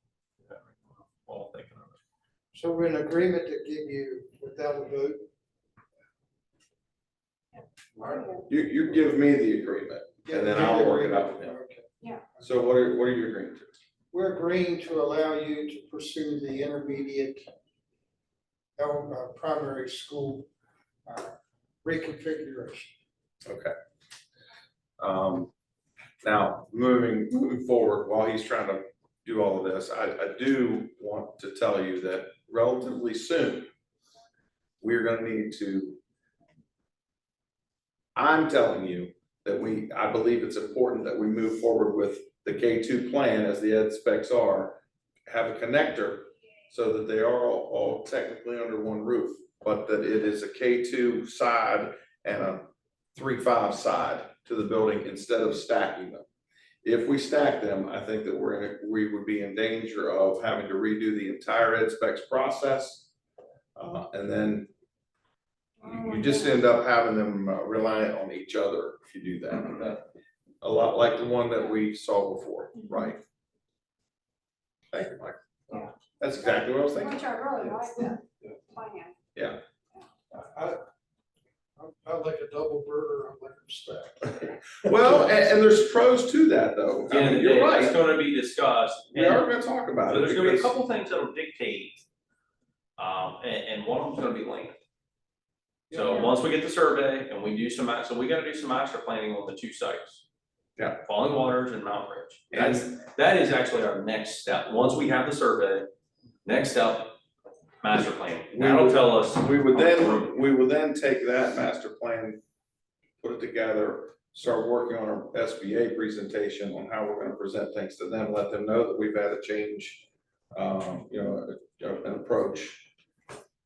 All thinking of it. So we're in agreement to give you without a vote. You, you give me the agreement. And then I'll work it out with him. Okay. So what are, what are you agreeing to? We're agreeing to allow you to pursue the intermediate el- uh, primary school uh, reconfiguration. Um, now, moving, moving forward, while he's trying to do all of this, I, I do want to tell you that relatively soon, we're gonna need to, I'm telling you that we, I believe it's important that we move forward with the K two plan as the ed specs are, have a connector so that they are all, all technically under one roof, but that it is a K two side and a three, five side to the building instead of stacking them. If we stack them, I think that we're in, we would be in danger of having to redo the entire ed specs process. Uh, and then you- you just end up having them uh, reliant on each other if you do that. Mm-hmm. That- A lot like the one that we saw before, Mm-hmm. right? Thank you, Mike. Yeah. That's exactly what I was thinking. Which I really like that plan. I, I, I like a double burger, I like a stack. Well, and, and there's pros to that though. At the I end mean, of the day, you're It's right. gonna be discussed. We and- are gonna talk about So it. there's gonna be a Uh, because- couple things that'll dictate, um, and, and one of them's gonna be land. So Yeah. once we get the survey and we do some, ma- so we gotta do some master planning on the two sites. Yeah. Falling Waters and Mount Ridge. That's, that is actually our next step. Once we have the survey, next step, master planning. We That'll would- tell us, We would then, we would then take that master plan, put it together, start working on our SBA presentation on how we're gonna present things to them, let them know that we've had a change, um, you know, a- an approach.